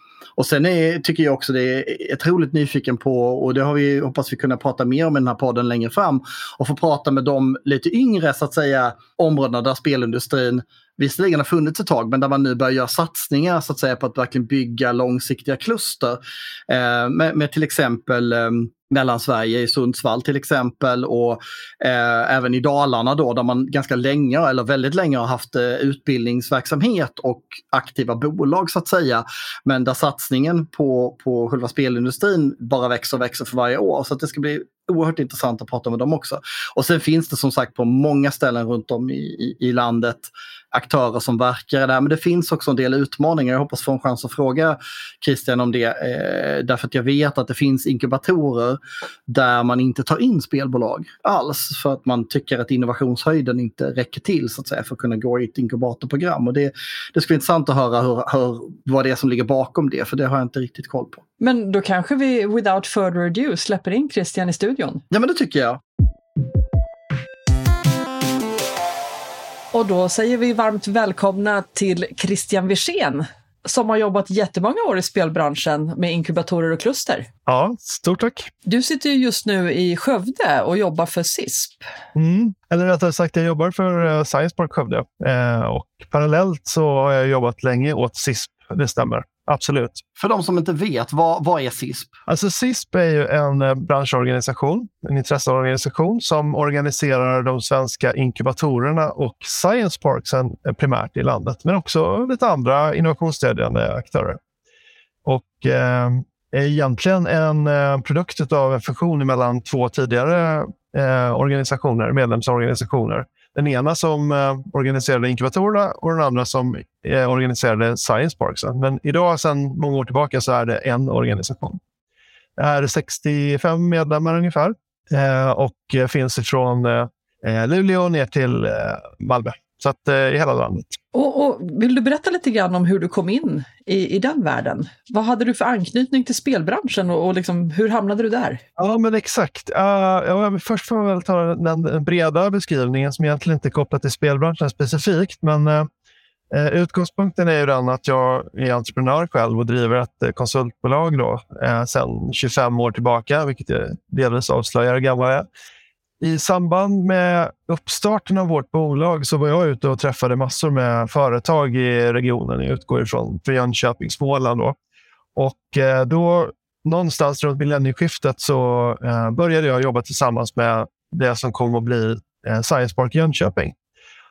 Och sen är, tycker jag också det är otroligt nyfiken på, och det har vi, hoppas vi kunna prata mer om i den här podden längre fram, och få prata med de lite yngre så att säga områdena där spelindustrin visserligen har funnits ett tag, men där man nu börjar göra satsningar så att säga på att verkligen bygga långsiktiga kluster. Eh, med, med, till exempel eh, Mellansverige, i Sundsvall till exempel och eh, även i Dalarna då där man ganska länge, eller väldigt länge har haft eh, utbildningsverksamhet och aktiva bolag så att säga. Men där satsningen på, på själva spelindustrin bara växer och växer för varje år. Så att det ska bli oerhört intressant att prata med dem också. Och sen finns det som sagt på många ställen runt om i, i, i landet aktörer som verkar där. Men det finns också en del utmaningar. Jag hoppas få en chans att fråga Christian om det. Eh, därför att jag vet att det finns inkubatorer där man inte tar in spelbolag alls. För att man tycker att innovationshöjden inte räcker till så att säga, för att kunna gå i ett inkubatorprogram. Och det, det skulle vara intressant att höra hur, hur, vad det är som ligger bakom det. För det har jag inte riktigt koll på. Men då kanske vi without further ado släpper in Christian i studion? Ja men det tycker jag. Och då säger vi varmt välkomna till Christian Wirsén som har jobbat jättemånga år i spelbranschen med inkubatorer och kluster. Ja, stort tack. Du sitter just nu i Skövde och jobbar för CISP. Mm. Eller rättare sagt, jag jobbar för eh, Science Park Skövde. Eh, och parallellt så har jag jobbat länge åt CISP, det stämmer. Absolut. För de som inte vet, vad, vad är CISP? Alltså CISP är ju en eh, branschorganisation, en intresseorganisation som organiserar de svenska inkubatorerna och science parksen eh, primärt i landet, men också lite andra innovationsstödjande aktörer. Och eh, är egentligen en eh, produkt av en fusion mellan två tidigare eh, organisationer, medlemsorganisationer den ena som eh, organiserade inkubatorerna och den andra som eh, organiserade Science Parks. Men idag, sedan många år tillbaka, så är det en organisation. Det är 65 medlemmar ungefär eh, och eh, finns från eh, eh, Luleå ner till Malmö. Så att, i hela landet. Och, och, Vill du berätta lite grann om hur du kom in i, i den världen? Vad hade du för anknytning till spelbranschen och, och liksom, hur hamnade du där? Ja, men exakt. Uh, ja, först får jag väl ta den, den breda beskrivningen som egentligen inte är kopplad till spelbranschen specifikt. Men uh, utgångspunkten är ju den att jag är entreprenör själv och driver ett eh, konsultbolag då, uh, sedan 25 år tillbaka, vilket delvis avslöjar hur gammal jag är. I samband med uppstarten av vårt bolag så var jag ute och träffade massor med företag i regionen. Jag utgår ifrån för Jönköping, Småland. Då. Och eh, då, någonstans runt millennieskiftet så eh, började jag jobba tillsammans med det som kom att bli eh, Science Park Jönköping.